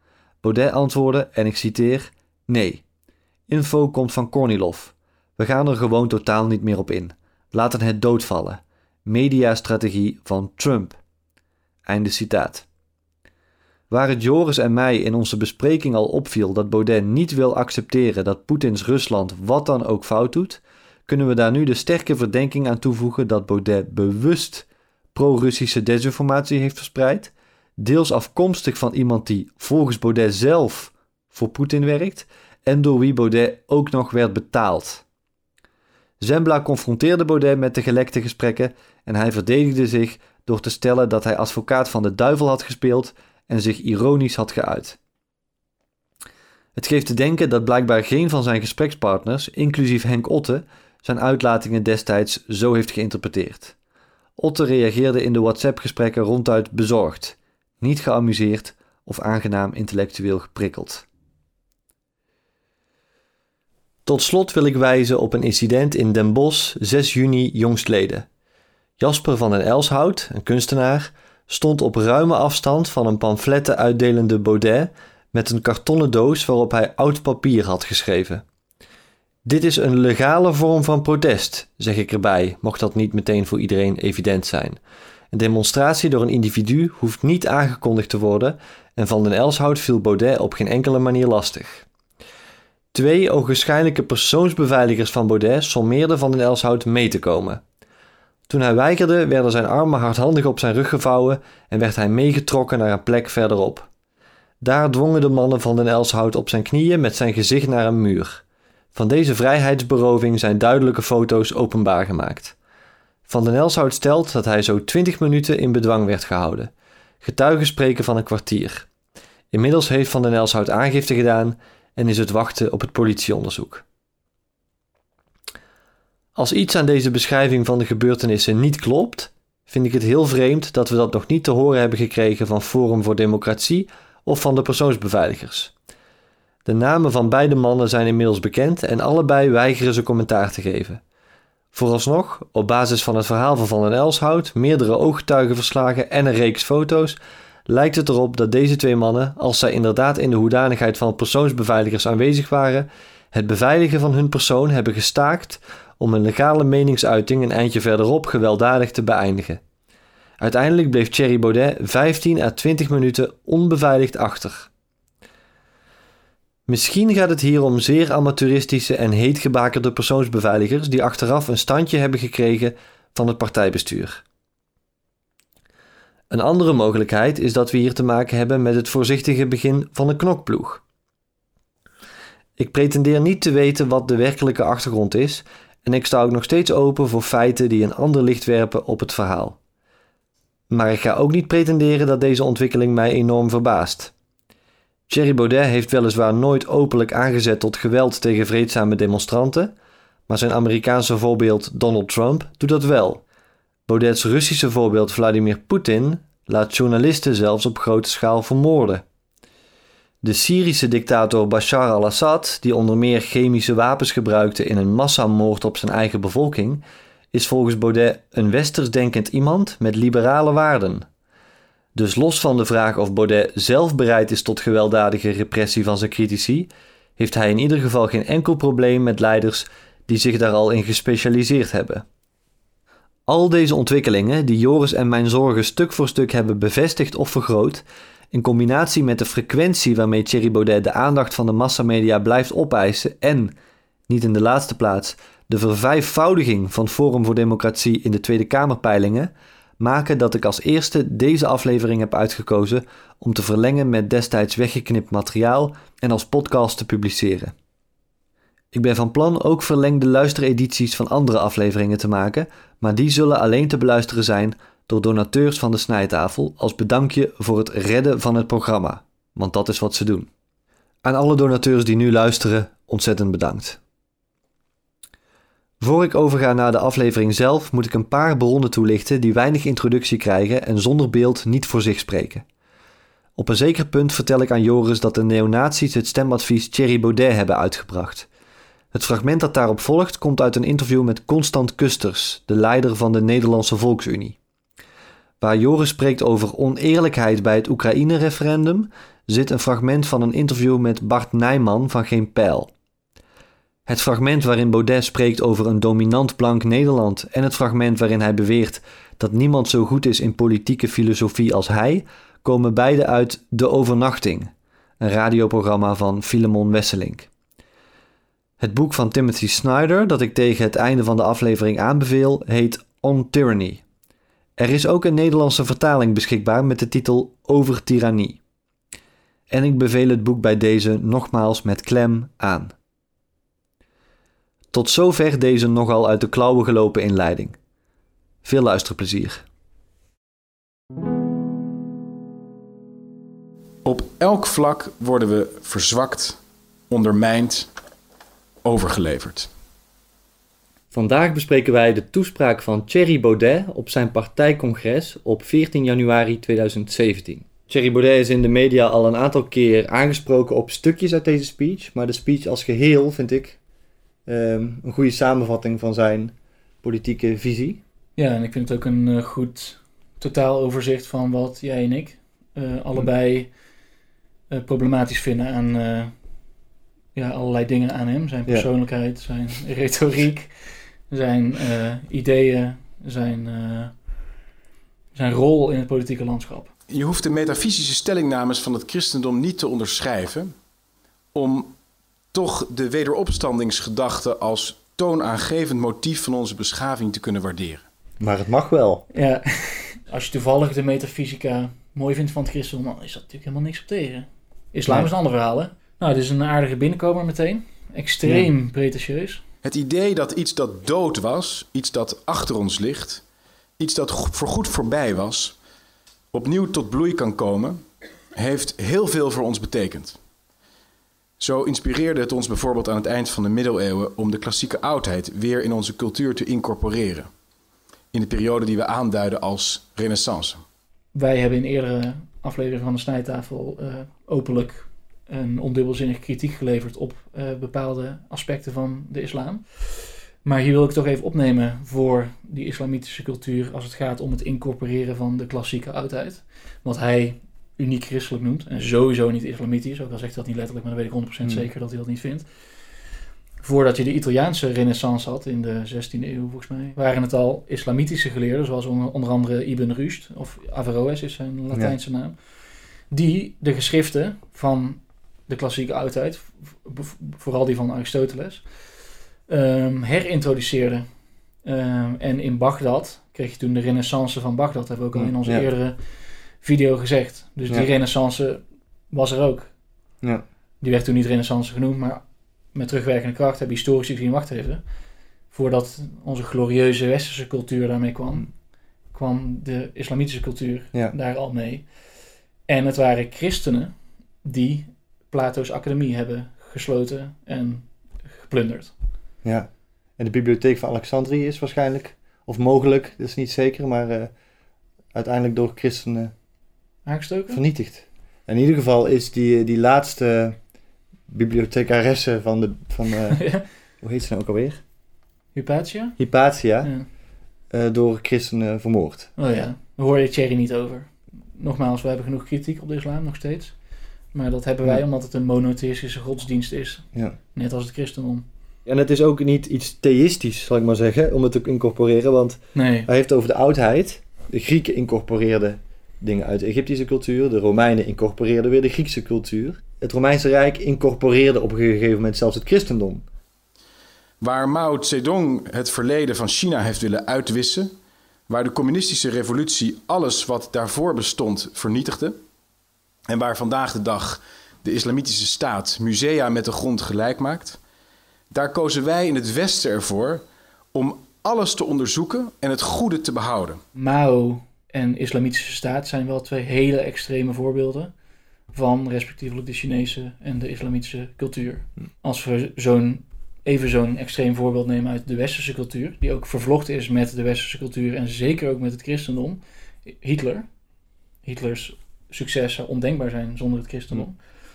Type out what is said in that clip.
Baudet antwoordde, en ik citeer: Nee. Info komt van Kornilov. We gaan er gewoon totaal niet meer op in. Laten het doodvallen. Mediastrategie van Trump. Einde citaat. Waar het Joris en mij in onze bespreking al opviel dat Baudet niet wil accepteren dat Poetins Rusland wat dan ook fout doet, kunnen we daar nu de sterke verdenking aan toevoegen dat Baudet bewust pro-Russische desinformatie heeft verspreid, deels afkomstig van iemand die volgens Baudet zelf voor Poetin werkt en door wie Baudet ook nog werd betaald. Zembla confronteerde Baudet met de gelekte gesprekken en hij verdedigde zich door te stellen dat hij advocaat van de duivel had gespeeld en zich ironisch had geuit. Het geeft te denken dat blijkbaar geen van zijn gesprekspartners, inclusief Henk Otte, zijn uitlatingen destijds zo heeft geïnterpreteerd. Otte reageerde in de WhatsApp-gesprekken ronduit bezorgd, niet geamuseerd of aangenaam intellectueel geprikkeld. Tot slot wil ik wijzen op een incident in Den Bosch 6 juni jongstleden. Jasper van den Elshout, een kunstenaar, stond op ruime afstand van een pamfletten uitdelende Baudet met een kartonnen doos waarop hij oud papier had geschreven. Dit is een legale vorm van protest, zeg ik erbij, mocht dat niet meteen voor iedereen evident zijn. Een demonstratie door een individu hoeft niet aangekondigd te worden en van den Elshout viel Baudet op geen enkele manier lastig. Twee ogenschijnlijke persoonsbeveiligers van Baudet sommeerden van den Elshout mee te komen. Toen hij weigerde, werden zijn armen hardhandig op zijn rug gevouwen en werd hij meegetrokken naar een plek verderop. Daar dwongen de mannen van den Elshout op zijn knieën met zijn gezicht naar een muur. Van deze vrijheidsberoving zijn duidelijke foto's openbaar gemaakt. Van den Elshout stelt dat hij zo twintig minuten in bedwang werd gehouden. Getuigen spreken van een kwartier. Inmiddels heeft Van den Elshout aangifte gedaan en is het wachten op het politieonderzoek. Als iets aan deze beschrijving van de gebeurtenissen niet klopt, vind ik het heel vreemd dat we dat nog niet te horen hebben gekregen van Forum voor Democratie of van de persoonsbeveiligers. De namen van beide mannen zijn inmiddels bekend en allebei weigeren ze commentaar te geven. Vooralsnog, op basis van het verhaal van Van den Elshout, meerdere ooggetuigenverslagen en een reeks foto's, lijkt het erop dat deze twee mannen, als zij inderdaad in de hoedanigheid van persoonsbeveiligers aanwezig waren, het beveiligen van hun persoon hebben gestaakt om een legale meningsuiting een eindje verderop gewelddadig te beëindigen. Uiteindelijk bleef Thierry Baudet 15 à 20 minuten onbeveiligd achter. Misschien gaat het hier om zeer amateuristische en heetgebakerde persoonsbeveiligers die achteraf een standje hebben gekregen van het partijbestuur. Een andere mogelijkheid is dat we hier te maken hebben met het voorzichtige begin van een knokploeg. Ik pretendeer niet te weten wat de werkelijke achtergrond is en ik sta ook nog steeds open voor feiten die een ander licht werpen op het verhaal. Maar ik ga ook niet pretenderen dat deze ontwikkeling mij enorm verbaast. Thierry Baudet heeft weliswaar nooit openlijk aangezet tot geweld tegen vreedzame demonstranten, maar zijn Amerikaanse voorbeeld Donald Trump doet dat wel. Baudets Russische voorbeeld Vladimir Poetin laat journalisten zelfs op grote schaal vermoorden. De Syrische dictator Bashar al-Assad, die onder meer chemische wapens gebruikte in een massamoord op zijn eigen bevolking, is volgens Baudet een westers denkend iemand met liberale waarden. Dus los van de vraag of Baudet zelf bereid is tot gewelddadige repressie van zijn critici, heeft hij in ieder geval geen enkel probleem met leiders die zich daar al in gespecialiseerd hebben. Al deze ontwikkelingen, die Joris en mijn zorgen stuk voor stuk hebben bevestigd of vergroot, in combinatie met de frequentie waarmee Thierry Baudet de aandacht van de massamedia blijft opeisen en, niet in de laatste plaats, de vervijfvoudiging van Forum voor Democratie in de Tweede Kamerpeilingen, maken dat ik als eerste deze aflevering heb uitgekozen om te verlengen met destijds weggeknipt materiaal en als podcast te publiceren. Ik ben van plan ook verlengde luisteredities van andere afleveringen te maken, maar die zullen alleen te beluisteren zijn door donateurs van de snijtafel als bedankje voor het redden van het programma, want dat is wat ze doen. Aan alle donateurs die nu luisteren, ontzettend bedankt. Voor ik overga naar de aflevering zelf, moet ik een paar bronnen toelichten die weinig introductie krijgen en zonder beeld niet voor zich spreken. Op een zeker punt vertel ik aan Joris dat de neonazies het stemadvies Thierry Baudet hebben uitgebracht. Het fragment dat daarop volgt komt uit een interview met Constant Kusters, de leider van de Nederlandse Volksunie. Waar Joris spreekt over oneerlijkheid bij het Oekraïne-referendum, zit een fragment van een interview met Bart Nijman van Geen Pijl. Het fragment waarin Baudet spreekt over een dominant blank Nederland en het fragment waarin hij beweert dat niemand zo goed is in politieke filosofie als hij, komen beide uit De Overnachting, een radioprogramma van Filemon Wesselink. Het boek van Timothy Snyder, dat ik tegen het einde van de aflevering aanbeveel, heet On Tyranny. Er is ook een Nederlandse vertaling beschikbaar met de titel Over tirannie. En ik beveel het boek bij deze nogmaals met klem aan. Tot zover deze nogal uit de klauwen gelopen inleiding. Veel luisterplezier. Op elk vlak worden we verzwakt, ondermijnd, overgeleverd. Vandaag bespreken wij de toespraak van Thierry Baudet op zijn partijcongres op 14 januari 2017. Thierry Baudet is in de media al een aantal keer aangesproken op stukjes uit deze speech, maar de speech als geheel vind ik Ehm, een goede samenvatting van zijn politieke visie. Ja, en ik vind het ook een uh, goed totaaloverzicht van wat jij en ik uh, allebei uh, problematisch vinden aan ja, allerlei dingen aan hem. Zijn persoonlijkheid, zijn retoriek, zijn ideeën, zijn, zijn rol in het politieke landschap. Je hoeft de metafysische stellingnames van het christendom niet te onderschrijven om toch de wederopstandingsgedachte als toonaangevend motief van onze beschaving te kunnen waarderen. Maar het mag wel. Ja, als je toevallig de metafysica mooi vindt van het christendom, dan is dat natuurlijk helemaal niks op tegen. Islam is een ander verhaal, hè? Nou, dit is een aardige binnenkomer meteen. Extreem ja. pretentieus. Het idee dat iets dat dood was, iets dat achter ons ligt, iets dat voorgoed voorbij was, opnieuw tot bloei kan komen, heeft heel veel voor ons betekend. Zo inspireerde het ons bijvoorbeeld aan het eind van de middeleeuwen om de klassieke oudheid weer in onze cultuur te incorporeren. In de periode die we aanduiden als renaissance. Wij hebben in eerdere afleveringen van de snijtafel uh, openlijk een ondubbelzinnige kritiek geleverd op uh, bepaalde aspecten van de islam. Maar hier wil ik toch even opnemen voor die islamitische cultuur als het gaat om het incorporeren van de klassieke oudheid. Wat hij uniek christelijk noemt en sowieso niet islamitisch, ook al zegt hij dat niet letterlijk, maar dan weet ik 100% hmm. zeker dat hij dat niet vindt. Voordat je de Italiaanse renaissance had in de 16e eeuw volgens mij, waren het al islamitische geleerden, zoals onder andere Ibn Rushd, of Averroes is zijn Latijnse naam, die de geschriften van de klassieke oudheid, vooral die van Aristoteles, um, herintroduceerde. Um, en in Bagdad kreeg je toen de renaissance van Bagdad. Hebben we ook al in onze eerdere video gezegd. Dus die renaissance was er ook. Ja. Die werd toen niet renaissance genoemd, maar met terugwerkende kracht hebben historici gezien, wacht even. Voordat onze glorieuze westerse cultuur daarmee kwam, kwam de islamitische cultuur daar al mee. En het waren christenen die Plato's academie hebben gesloten en geplunderd. Ja, en de bibliotheek van Alexandrië is waarschijnlijk, of mogelijk, dat is niet zeker, maar uh, uiteindelijk door christenen aangestoken? Vernietigd. In ieder geval is die, die laatste bibliothecaresse van de, van, ja. hoe heet ze nou ook alweer? Hypatia? Hypatia, ja. uh, door christenen vermoord. Oh ja, daar hoor je Thierry niet over. Nogmaals, we hebben genoeg kritiek op de islam nog steeds. Maar dat hebben wij omdat het een monotheïstische godsdienst is. Ja. Net als het christendom. En het is ook niet iets theïstisch, zal ik maar zeggen, om het te incorporeren. Want nee. hij heeft over de oudheid. De Grieken incorporeerden dingen uit de Egyptische cultuur. De Romeinen incorporeerden weer de Griekse cultuur. Het Romeinse Rijk incorporeerde op een gegeven moment zelfs het christendom. Waar Mao Zedong het verleden van China heeft willen uitwissen, waar de communistische revolutie alles wat daarvoor bestond vernietigde, en waar vandaag de dag de islamitische staat musea met de grond gelijk maakt, daar kozen wij in het Westen ervoor om alles te onderzoeken en het goede te behouden. Mao en islamitische staat zijn wel twee hele extreme voorbeelden van respectievelijk de Chinese en de islamitische cultuur. Als we zo'n even zo'n extreem voorbeeld nemen uit de westerse cultuur, die ook vervlochten is met de westerse cultuur en zeker ook met het christendom, Hitler. Hitlers succes zou ondenkbaar zijn zonder het christendom.